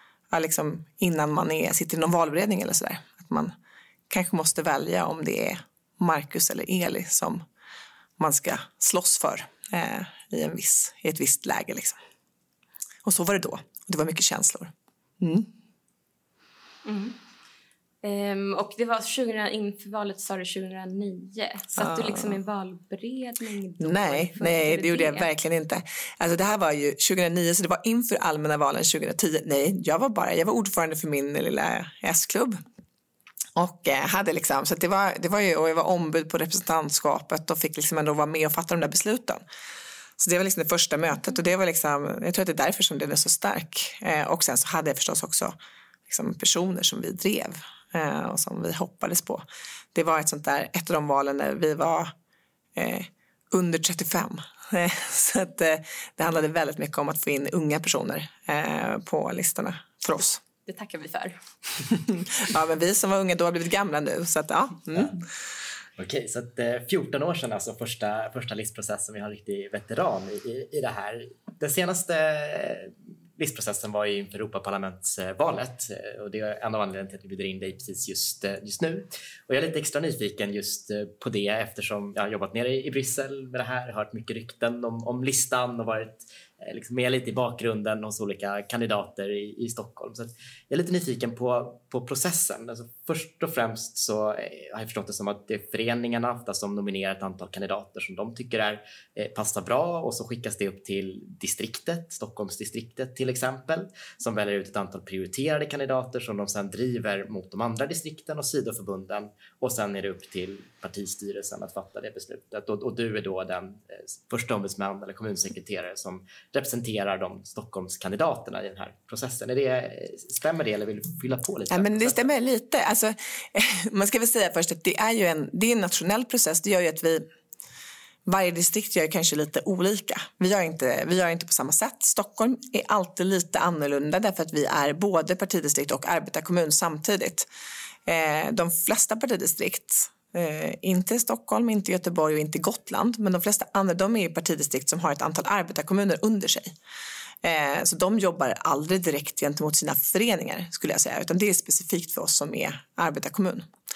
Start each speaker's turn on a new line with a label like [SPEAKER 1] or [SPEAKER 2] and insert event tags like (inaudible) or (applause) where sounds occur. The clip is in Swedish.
[SPEAKER 1] ja, liksom innan man är, sitter i någon valberedning eller sådär. Att man kanske måste välja om det är Marcus eller Eli som man ska slåss för eh, i, en viss, i ett visst läge. Liksom. Och så var det då. Det var mycket känslor. Mm.
[SPEAKER 2] Mm. Um, och det var 2000, inför valet sa du 2009. Satt ah. du liksom i en valberedning då?
[SPEAKER 1] Nej, nej det gjorde jag verkligen inte. Alltså det här var ju 2009 så det var inför allmänna valen 2010. Nej, jag var bara, jag var ordförande för min lilla S-klubb. Och eh, hade liksom, så det var, det var ju, och jag var ombud på representantskapet och fick liksom ändå vara med och fatta de där besluten. Så det var liksom det första mötet och det var liksom, jag tror att det är därför som den är så stark. Eh, och sen så hade jag förstås också liksom personer som vi drev eh, och som vi hoppades på. Det var ett sånt där, ett av de valen när vi var eh, under 35. (laughs) så att, eh, det handlade väldigt mycket om att få in unga personer eh, på listorna för oss.
[SPEAKER 2] Det tackar vi för. (laughs)
[SPEAKER 1] ja, men vi som var unga då har blivit gamla nu. Så att, ja. Mm.
[SPEAKER 3] Okej, så att, eh, 14 år sedan alltså första, första listprocessen. Vi har en riktig veteran i, i, i det här. Den senaste listprocessen var inför Europaparlamentsvalet eh, och det är en av anledningarna till att vi bjuder in dig precis just, eh, just nu. Och jag är lite extra nyfiken just eh, på det eftersom jag har jobbat nere i Bryssel med det här, hört mycket rykten om, om listan och varit Eh, liksom med lite i bakgrunden hos olika kandidater i, i Stockholm. Så jag är lite nyfiken på, på processen. Alltså först och främst så eh, har jag förstått det som att det är föreningarna ofta som nominerar ett antal kandidater som de tycker är, eh, passar bra och så skickas det upp till distriktet, Stockholmsdistriktet till exempel, som väljer ut ett antal prioriterade kandidater som de sedan driver mot de andra distrikten och sidoförbunden och sen är det upp till partistyrelsen att fatta det beslutet och, och du är då den eh, första ombudsman eller kommunsekreterare som representerar de Stockholmskandidaterna i den här processen. Är det, stämmer det eller vill du fylla på lite?
[SPEAKER 1] Ja, men det stämmer lite. Alltså, (laughs) man ska väl säga först att det är ju en, det är en nationell process. Det gör ju att vi varje distrikt gör kanske lite olika. Vi gör, inte, vi gör inte på samma sätt. Stockholm är alltid lite annorlunda därför att vi är både partidistrikt och arbetarkommun samtidigt. Eh, de flesta partidistrikt Eh, inte Stockholm, inte Göteborg och inte Gotland. Men de flesta andra de är partidistrikt som har ett antal arbetarkommuner under sig. Eh, så de jobbar aldrig direkt gentemot sina föreningar skulle jag säga. Utan det är specifikt för oss som är arbetarkommun.